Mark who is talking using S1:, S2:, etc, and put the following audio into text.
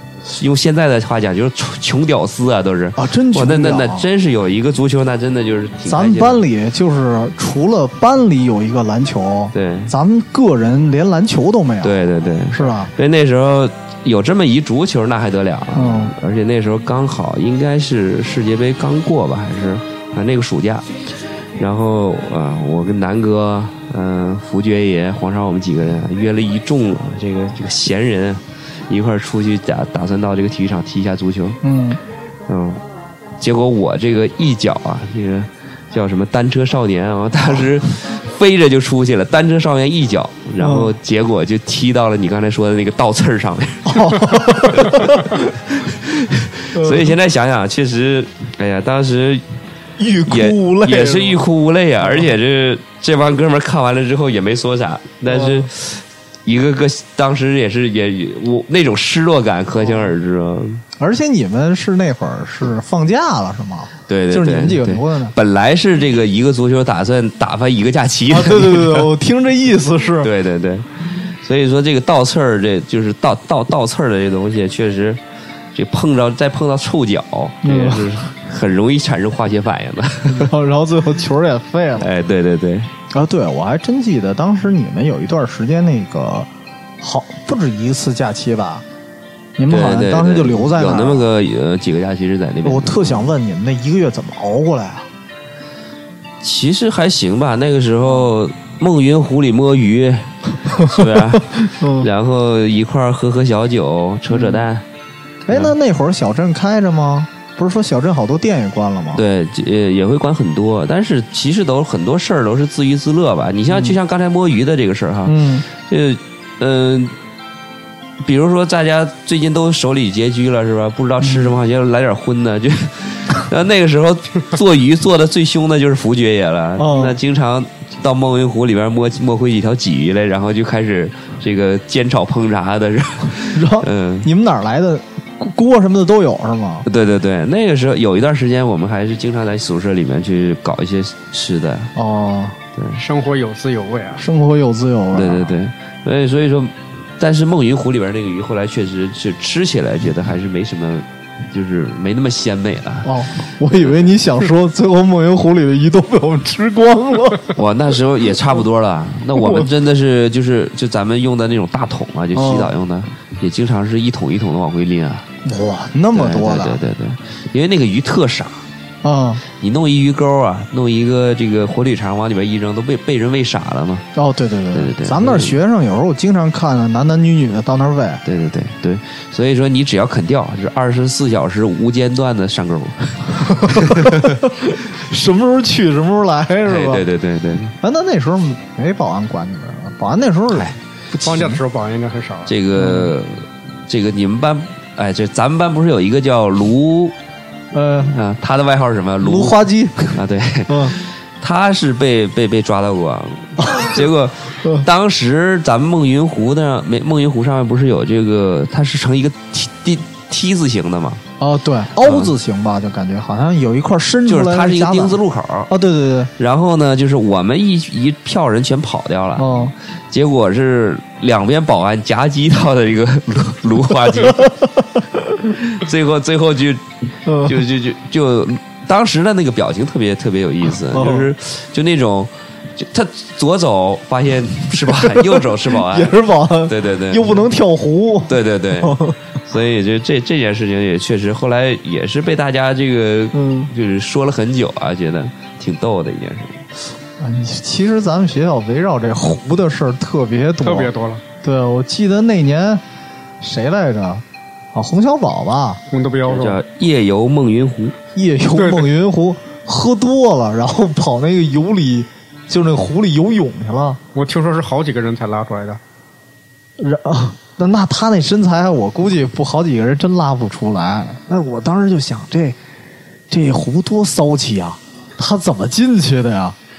S1: 用现在的话讲，就是穷穷屌丝啊，都是
S2: 啊，真
S1: 哇，
S2: 穷
S1: 那那那
S2: 屌啊
S1: 真是有一个足球，那真的就是挺
S2: 咱
S1: 开
S2: 们
S1: 心的
S2: 班里就是除了班里有一个篮球，
S1: 对
S2: 咱们个人连篮球都没有，
S1: 对对对，
S2: 是吧？
S1: 所以那时候有这么一足球，那还得了啊！
S2: 嗯
S1: 而且那时候刚好应该是世界杯刚过吧，还是反正那个暑假，然后啊、呃我跟南哥、嗯、福爵爷、黄少，我们几个人啊约了一众啊这个这个闲人，一块儿出去打打算到这个体育场踢一下足球。
S2: 嗯，
S1: 嗯，结果我这个一脚啊，这个叫什么单车少年啊，当时飞着就出去了，单车少年一脚，然后结果就踢到了你刚才说的那个倒刺儿上面。
S2: 哦
S1: 所以现在想想，确实，哎呀，当时
S2: 欲
S1: 也
S2: 哭无泪
S1: 也是欲哭无泪啊！而且这这帮哥们儿看完了之后也没说啥，但是一个个当时也是也也我那种失落感可
S2: 哦
S1: 想而知啊。
S2: 而且你们是那会儿是放假了是吗？
S1: 对对对，
S2: 就是你们几个
S1: 对
S2: 留的呢。
S1: 本来是这个一个足球打算打发一个假期的、
S2: 啊对对对对我听这意思 是。
S1: 对对对，所以说这个倒刺儿，这就是倒倒倒刺儿的这东西，确实这碰着再碰到触角，这
S2: 嗯
S1: 个是很容易产生化学反应的。
S2: 然后然后最后球儿也废了。
S1: 哎，对对对，
S2: 啊，对，我还真记得当时你们有一段时间那个好不止一次假期吧，你们好
S1: 对
S2: 像
S1: 对
S2: 当时
S1: 对
S2: 就留在
S1: 有
S2: 那
S1: 那
S2: 儿
S1: 么个呃几个假期是在那边。
S2: 我特想问你们那一个月怎么熬过来啊？
S1: 其实还行吧，那个时候梦云湖里摸鱼，是不 是？然后一块儿喝喝小酒，扯扯淡。
S2: 嗯
S1: 嗯
S2: 哎，那那会儿小镇开着吗？不是说小镇好多店也关了吗？
S1: 对，也也会管很多，但是其实都很多事儿都是自娱自乐吧。你像、就像刚才摸鱼的这个事儿哈，
S2: 嗯，
S1: 这嗯、比如说大家最近都手里拮据了是吧？不知道吃
S2: 嗯
S1: 什么好，就来点荤的就。 然后那个时候做鱼做的最凶的就是福爵爷了，
S2: 哦
S1: 那经常到梦云湖里边摸摸回几条鲫鱼来，然后就开始这个煎炒烹炸的，是吧？
S2: 然后
S1: 嗯，
S2: 你们哪儿来的锅什么的都有是吗？
S1: 对对对，那个时候有一段时间，我们还是经常在宿舍里面去搞一些吃的。
S2: 哦，
S1: 对，
S3: 生活有滋有味啊。
S2: 生活有滋有味。
S1: 对对对，所以所以说，但是梦云湖里边那个鱼，后来确实是吃起来觉得还是没什么，就是没那么鲜美了。
S2: 哦，我以为你想说最后梦游湖里的鱼都被我们吃光了。
S1: 我那时候也差不多 了。那我们真的是就是就咱们用的那种大桶啊，就洗澡用的，也经常是一桶一桶的往回拎啊。
S2: 哦哇，那么多
S1: 对
S2: 的
S1: 对对对，因为那个鱼特傻，
S2: 啊！
S1: 你弄一鱼钩啊，弄一个这个火腿肠往里边一扔，都被被人喂傻了嘛。
S2: 哦，对对对
S1: 对对对
S2: 咱们那儿学生有时候我经常看啊，男男女女的到那儿喂。
S1: 对对对对，所以说你只要肯钓，就是二十四小时无间断的上钩。
S2: 什么时候去，什么时候来，
S3: 哎
S2: 是吧？
S1: 哎对对对对，
S2: 啊，那那时候没保安管你们啊，保安那时候不
S3: 放假的时候保安应该很少。
S1: 哎
S3: 啊
S1: 这个这个你们班，哎，这咱们班不是有一个叫卢，
S2: 呃
S1: 啊，他的外号是什 么？卢
S2: 芦花鸡嗯
S1: 啊，对，他是被被被抓到过，结果
S2: 嗯
S1: 当时咱们梦云湖呢，没梦云湖上面不是有这个，它是成一个 T T T 字形的嘛，
S2: 哦，对，凹字形吧，就感觉好像有一块伸出
S1: 嗯就
S2: 来
S1: 是它
S2: 的夹板，
S1: 是一个丁字路口。
S2: 哦，对对对，
S1: 然后呢，就是我们一一票人全跑掉了，
S2: 哦，
S1: 结果是两边保安夹击到的一个芦芦花 鸡，最后最后就
S2: 哦
S1: 就就就就当时的那个表情特别特别有意思，
S2: 哦
S1: 就是就那种。就他左走发 现是保安，右走是保安，
S2: 也是保安，
S1: 啊对对对，
S2: 又不能跳湖，哦
S1: 对对 对，所以这这这件事情也确实后来也是被大家这个
S2: 嗯
S1: 就是说了很久啊，觉得挺逗的一件事。
S2: 啊，你其实咱们学校围绕这湖的事儿特别多，
S3: 特别多了。
S2: 对，我记得那年谁来着？啊，洪小宝吧，
S3: 红的不要
S1: 叫
S3: 说，
S1: 夜游梦云湖，
S2: 夜游
S3: 对对
S2: 梦云湖，喝多了，然后跑那个游里，就是那湖里游泳去了。
S3: 我听说是好几个人才拉出来的。
S2: 然后，那那他那身材，我估计不好几个人真拉不出来。那我当时就想，这这湖多骚气啊！他怎么进去的呀？